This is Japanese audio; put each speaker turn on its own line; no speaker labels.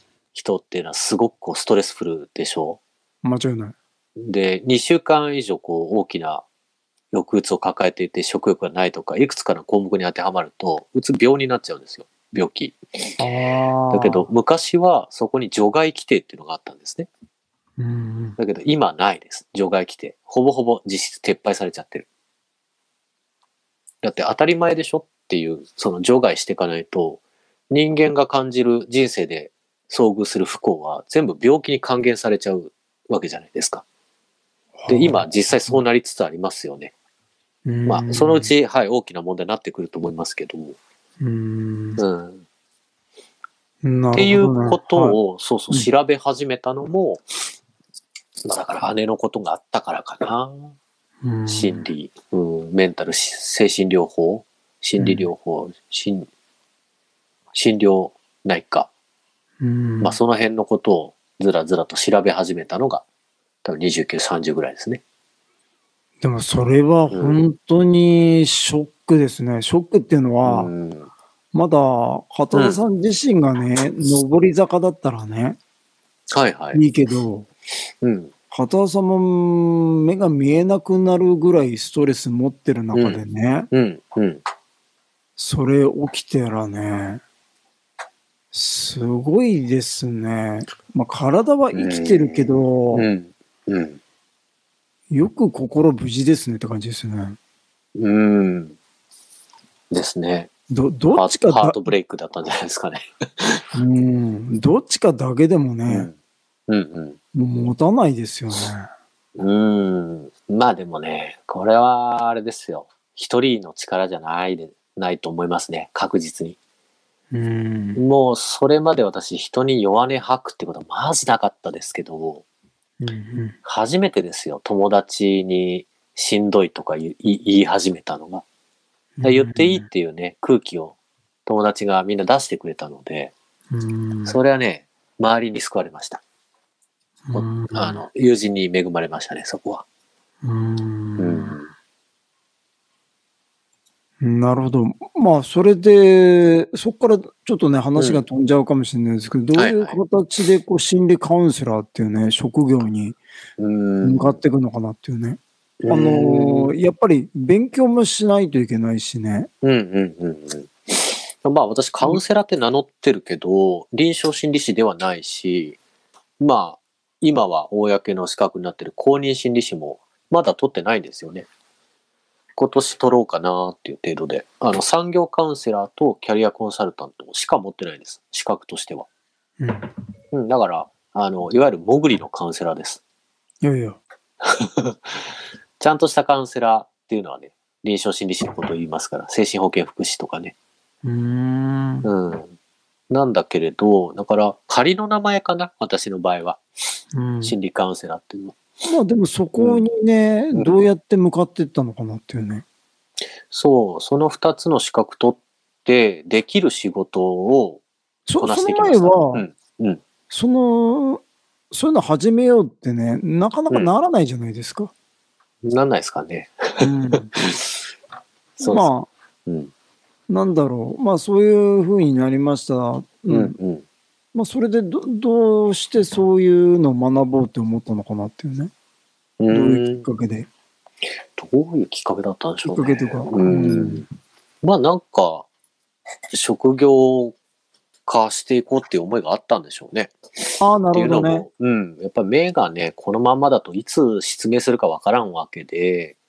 人っていうのはすごくこうストレスフルでしょ
間違いない。
う。で、2週間以上こう大きな抑うつを抱えていて食欲がないとか、いくつかの項目に当てはまると、うつ病になっちゃうんですよ。病気。
ああ。
だけど、、昔はそこに除外規定っていうのがあったんですね。
うん、
だけど、今ないです。除外規定。ほぼほぼ実質撤廃されちゃってる。だって当たり前でしょっていう、その除外していかないと、人間が感じる人生で遭遇する不幸は全部病気に還元されちゃうわけじゃないですか。で、今実際そうなりつつありますよね。
うん、
まあ、そのうち、はい、大きな問題になってくると思いますけど、
うん、
うん。
っ
っていうこと
を
を、そうそう、
うん
調べ始めたのも、まあだから姉のことがあったからかな。心理、うん、メンタル、し精神療法、心理療法、心心療内科、
うん、
まあその辺のことをずらずらと調べ始めたのが、多分29、30ぐらいですね。
でもそれは本当にショックですね。ショックっていうのは、
うん、
まだ片田さん自身がね、上り坂だったらね、
はいはい。
いいけど、
うん、
片田さんも目が見えなくなるぐらいストレス持ってる中でね、
うん、うん。
それ起きてらね、すごいですね。まあ、体は生きてるけど、
うん、うん。
よく心無事ですねって感じですね。
うん。ですね。
ど、ど
ハ
っちか
ーハー
だ
ト、ブレイクだったんじゃないですかね。
うん、どっちかだけでも
う
ね、
ん、うん、
もう持たないですよね。
うん。うん。まあでもね、これはあれですよ。一人の力じゃないで、ないと思いますね。確実に。
うん。
もうそれまで私人に弱音吐くってことはまずなかったですけど、
うん
初めてですよ。友達にしんどいとか言い言い言い始めたのが。で言っていいっていうね、空気を友達がみんな出してくれたので、
うん
それはね、周りに救われました。
うん
あの、友人に恵まれましたね、そこは。
うん。なるほど。まあ、それで、そこからちょっとね、話が飛んじゃうかもしれないですけど、どういう
はいは
形でこう心理カウンセラーっていうね、職業に
うん。
向かっていくのかなっていうね。
あ
あのーやっぱり勉強もしないといけないしね。
うんうんうんうん。まあ私カウンセラーって名乗ってるけど、臨床心理士ではないし、まあ今は公の資格になってる公認心理士もまだ取ってないんですよね。今年取ろうかなっていう程度で、あの産業カウンセラーとキャリアコンサルタントしか持ってないです。資格としては。
うん。い
うん、だから、あの、いわゆる潜りのカウンセラーです。
やいや。
ちゃんとしたカウンセラーっていうのはね、臨床心理士のことを言いますから、精神保健福祉とかね、
うーん。
うん。なんだけれど、だから仮の名前かな私の場合は。
うん
心理カウンセラーっていうのは。
まあでもそこにね、
うん
どうやって向かっていったのかなっていうね。
そう、その二つの資格取って、できる仕事を
そ
こな
そ
して
の
きまし
前
た。
は、
うん
その、そういうの始めようってね、なかなかならないじゃないですか。
なんないですかね。
うん
そうです。
まあ、
うん。
なんだろう。まあそういう風になりました。うん。
うん。うん。
まあそれでど、どうしてそういうのを学ぼうって思ったのかなっていうね。
う
どうい
ん
うきっかけで。
どういうきっかけだったんでし
き
ょ
っ
う
か
ね。
けとか。
うん。まあなんか、職業化していこうっていう思いがあったんでしょうね。
ああ、な
ってい
る
う
ほど
の
ね。
も、うん。やっぱ目がね、このまんまだといつ失明するかわからんわけで、